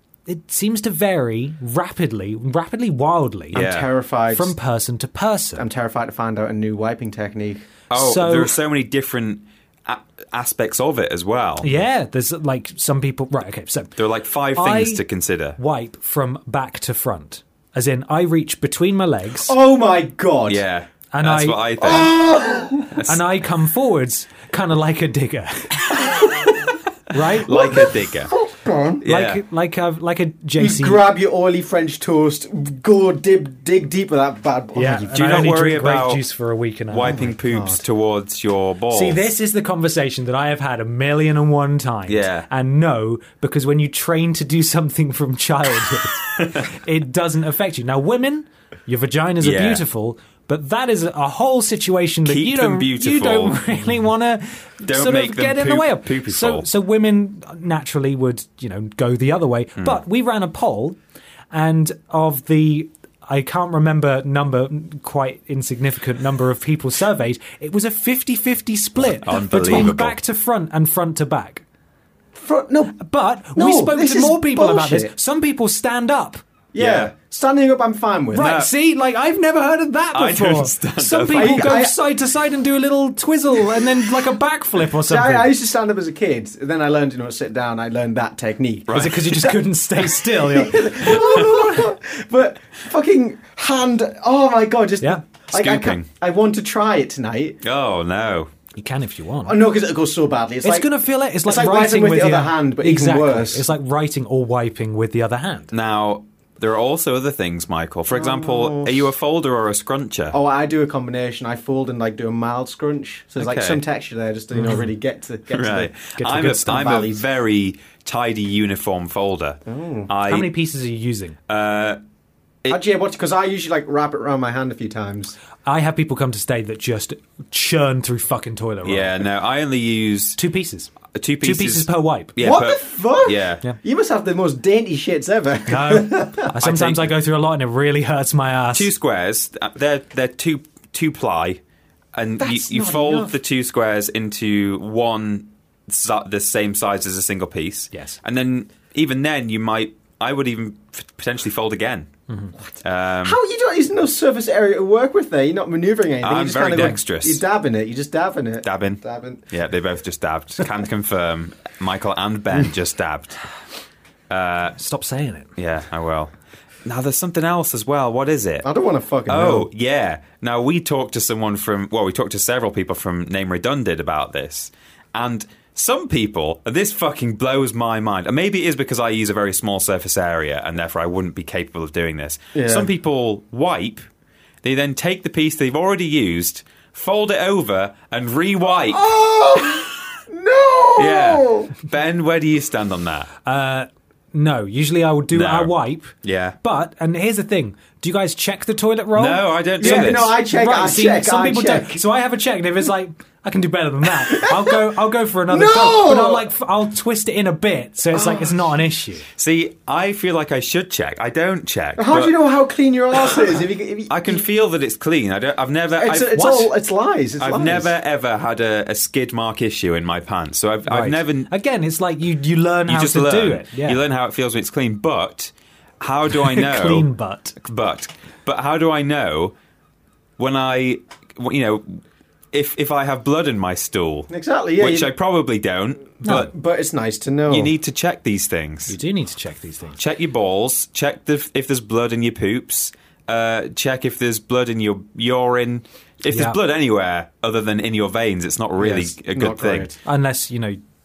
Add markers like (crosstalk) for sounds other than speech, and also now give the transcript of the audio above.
it seems to vary rapidly, rapidly wildly Yeah. I'm terrified. from person to person. I'm terrified to find out a new wiping technique. Oh, So- there are so many different a- aspects of it as well. yeah, there's like some people right, okay, so There are like five I things to consider. wipe from back to front. As in I reach between my legs Oh my god. Yeah, And that's I- Oh! what I think. and I come forwards kinda like a digger. (laughs) right? Like a (laughs) digger. Oh Yeah. Like like a like a You JC grab your oily French toast, go dip, dig deep with that bad boy. Yeah, You and do I not only worry drink grape about juice for a week and a half. wiping poops towards your balls. See, this is the conversation that I have had a million and one times. Yeah. And no, because when you train to do (laughs) something (laughs) from childhood, it doesn't affect you. Now, women, your vaginas are Yeah. beautiful, but that is a whole situation that Keep you them don't you beautiful. don't (laughs) really want to Don't sort make of them get in the poop- way of. poopy so, full. so women naturally would you know go the other way. Hmm. But we ran a poll, and of the. I can't remember number quite insignificant number of people surveyed. It was a 50-50 split between Unbelievable. back to front and front to back. Fr- no. But we No, spoke this to is more people about this. bullshit. Some people stand up. Yeah. Yeah. Standing up, I'm fine with. Right, No. see, like I've never heard of that I before. don't stand Some up. people I- go I- side to side and do a little twizzle and then like a backflip or See, something. I, I used to stand up as a kid, then I learned, you know, sit down. I learned that technique. Is it because you just couldn't stay still? You're like, (laughs) But fucking hand. Oh my god! Just Yeah. Like, I, Scooping. ca- I want to try it tonight. Oh no! you can if you want. Oh no, because it goes so badly. It's, it's like, gonna feel it. It's like, like writing writing with the your- other hand, but even exactly. worse. It's like writing or wiping with the other hand. Now there are also other things, Michael. For example, Oh. are you a folder or a scruncher? Oh, I do a combination. I fold and like do a mild scrunch. So there's like Okay. some texture there, just to you know really get to get right. to Get to the I'm, good a, stuff. I'm a Valleys. very tidy uniform folder. I, Oh. How many pieces are you using? the. Actually, I watch because I usually like wrap it around my hand a few times. I have people come to stay that just churn through fucking toilet roll. Yeah, no, I only use Two pieces. two pieces. Two pieces per wipe. Yeah, what per- the fuck? Yeah. Yeah. You must have the most dainty shits ever. No. I- sometimes I, take- go through a lot and it really hurts my ass. two squares. uh, They're they're two two ply, and you, That's you not fold enough. the two squares into one si- the same size as a single piece. Yes. and then even then you might. I would even f- potentially fold again. Um, How you don't? There's no surface area to work with there. You're not maneuvering anything. I'm you're just very kind of dexterous. Like, you're dabbing it. You're just dabbing it. dabbing, Dabbing. Yeah, they both just dabbed. Can confirm. Michael and Ben just dabbed. Stop saying it. Yeah, I will. Now there's something else as well. What is it? I don't want to fucking. Oh, know. yeah. Now, we talked to someone from, well, we talked to several people from Name Redundant about this. And some people, and this fucking blows my mind. And maybe it is because I use a very small surface area and therefore I wouldn't be capable of doing this. Yeah. Some people wipe, they then take the piece they've already used, fold it over, and re wipe. Oh! no. Yeah. Ben, where do you stand on that? No, usually I will do No. our wipe. Yeah. But and here's the thing: Do you guys check the toilet roll? No, I don't do Yeah, this. no, I check. right, I see, check. some I people check. don't. So I have a check, and if it's like I can do better than (laughs) that, I'll go. I'll go for another. No! go. but I'll like f- I'll twist it in a bit, so it's like it's not an issue. See, I feel like I should check. I don't check. How but do you know how clean your ass is? If you, if you, I can feel that it's clean. I don't, I've never. It's, I've, it's What? all. It's lies. It's I've lies. never ever had a, a skid mark issue in my pants, so I've, I've Right. never. You Again, it's like you you learn how just to learn. do it. Yeah. You learn how it feels when it's clean. But how do (laughs) I know? Clean butt. But but how do I know when I you know if if I have blood in my stool? Exactly, yeah, which you- I probably don't. But But it's nice to know. Oh. you need to check these things. You do need to check these things. Check your balls. Check the, if there's blood in your poops. Uh, check if there's blood in your urine. If Yeah. there's blood anywhere other than in your veins, it's not really Yes, a good not thing. great. Unless you know